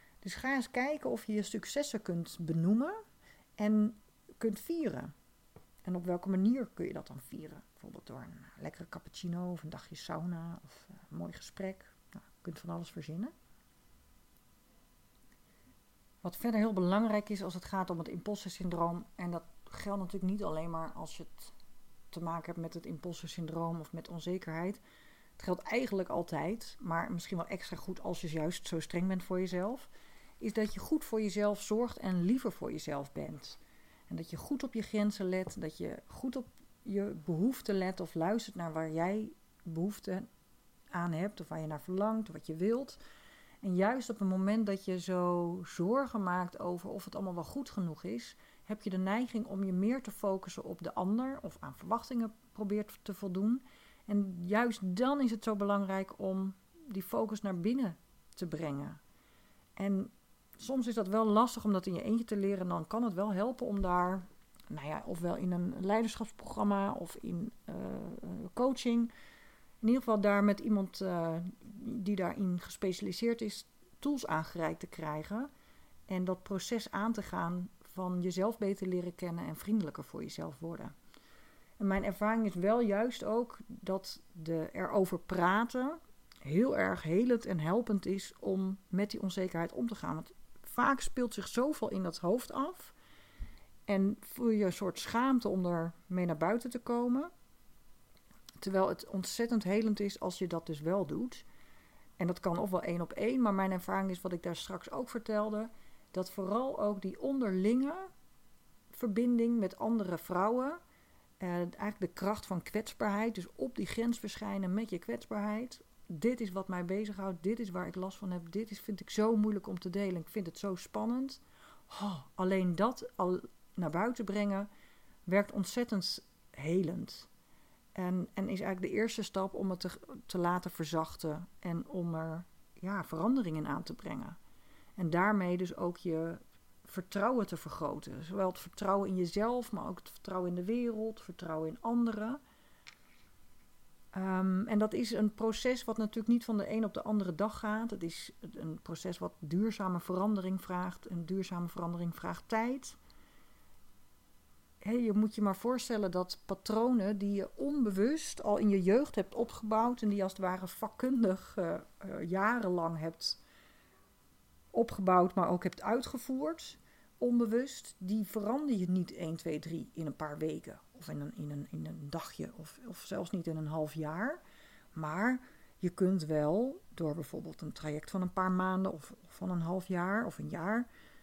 Dus ga eens kijken of je je successen kunt benoemen en kunt vieren. En op welke manier kun je dat dan vieren? Bijvoorbeeld door een lekkere cappuccino of een dagje sauna of eh, een mooi gesprek. Nou, je kunt van alles verzinnen. Wat verder heel belangrijk is als het gaat om het imposter syndroom, en dat geldt natuurlijk niet alleen maar als je het te maken hebt met het imposter syndroom of met onzekerheid. Het geldt eigenlijk altijd, maar misschien wel extra goed als je juist zo streng bent voor jezelf. Is dat je goed voor jezelf zorgt en liever voor jezelf bent. En dat je goed op je grenzen let, dat je goed op je behoeften let of luistert naar waar jij behoefte aan hebt, of waar je naar verlangt, wat je wilt. En juist op het moment dat je zo zorgen maakt over of het allemaal wel goed genoeg is, heb je de neiging om je meer te focussen op de ander of aan verwachtingen probeert te voldoen. En juist dan is het zo belangrijk om die focus naar binnen te brengen. En soms is dat wel lastig om dat in je eentje te leren. Dan kan het wel helpen om daar, nou ja, ofwel in een leiderschapsprogramma of in uh, coaching, in ieder geval daar met iemand uh, die daarin gespecialiseerd is, tools aangereikt te krijgen. En dat proces aan te gaan van jezelf beter leren kennen en vriendelijker voor jezelf worden. En mijn ervaring is wel juist ook dat de erover praten heel erg helend en helpend is om met die onzekerheid om te gaan. Want vaak speelt zich zoveel in dat hoofd af. En voel je een soort schaamte om er mee naar buiten te komen. Terwijl het ontzettend helend is als je dat dus wel doet. En dat kan of wel één op één, maar mijn ervaring is wat ik daar straks ook vertelde. Dat vooral ook die onderlinge verbinding met andere vrouwen. Uh, eigenlijk de kracht van kwetsbaarheid. Dus op die grens verschijnen met je kwetsbaarheid. Dit is wat mij bezighoudt. Dit is waar ik last van heb. Dit is, vind ik zo moeilijk om te delen. Ik vind het zo spannend. Oh, alleen dat al naar buiten brengen werkt ontzettend helend. En, en is eigenlijk de eerste stap om het te, te laten verzachten en om er ja, verandering in aan te brengen. En daarmee dus ook je vertrouwen te vergroten. Zowel het vertrouwen in jezelf, maar ook het vertrouwen in de wereld, vertrouwen in anderen. Um, en dat is een proces wat natuurlijk niet van de een op de andere dag gaat. Het is een proces wat duurzame verandering vraagt. En duurzame verandering vraagt tijd je moet je maar voorstellen dat patronen die je onbewust al in je jeugd hebt opgebouwd en die als het ware vakkundig uh, uh, jarenlang hebt opgebouwd, maar ook hebt uitgevoerd, onbewust, die verander je niet 1, 2, 3 in een paar weken of in een, in een, in een dagje of, of zelfs niet in een half jaar. Maar je kunt wel door bijvoorbeeld een traject van een paar maanden of van een half jaar of een jaar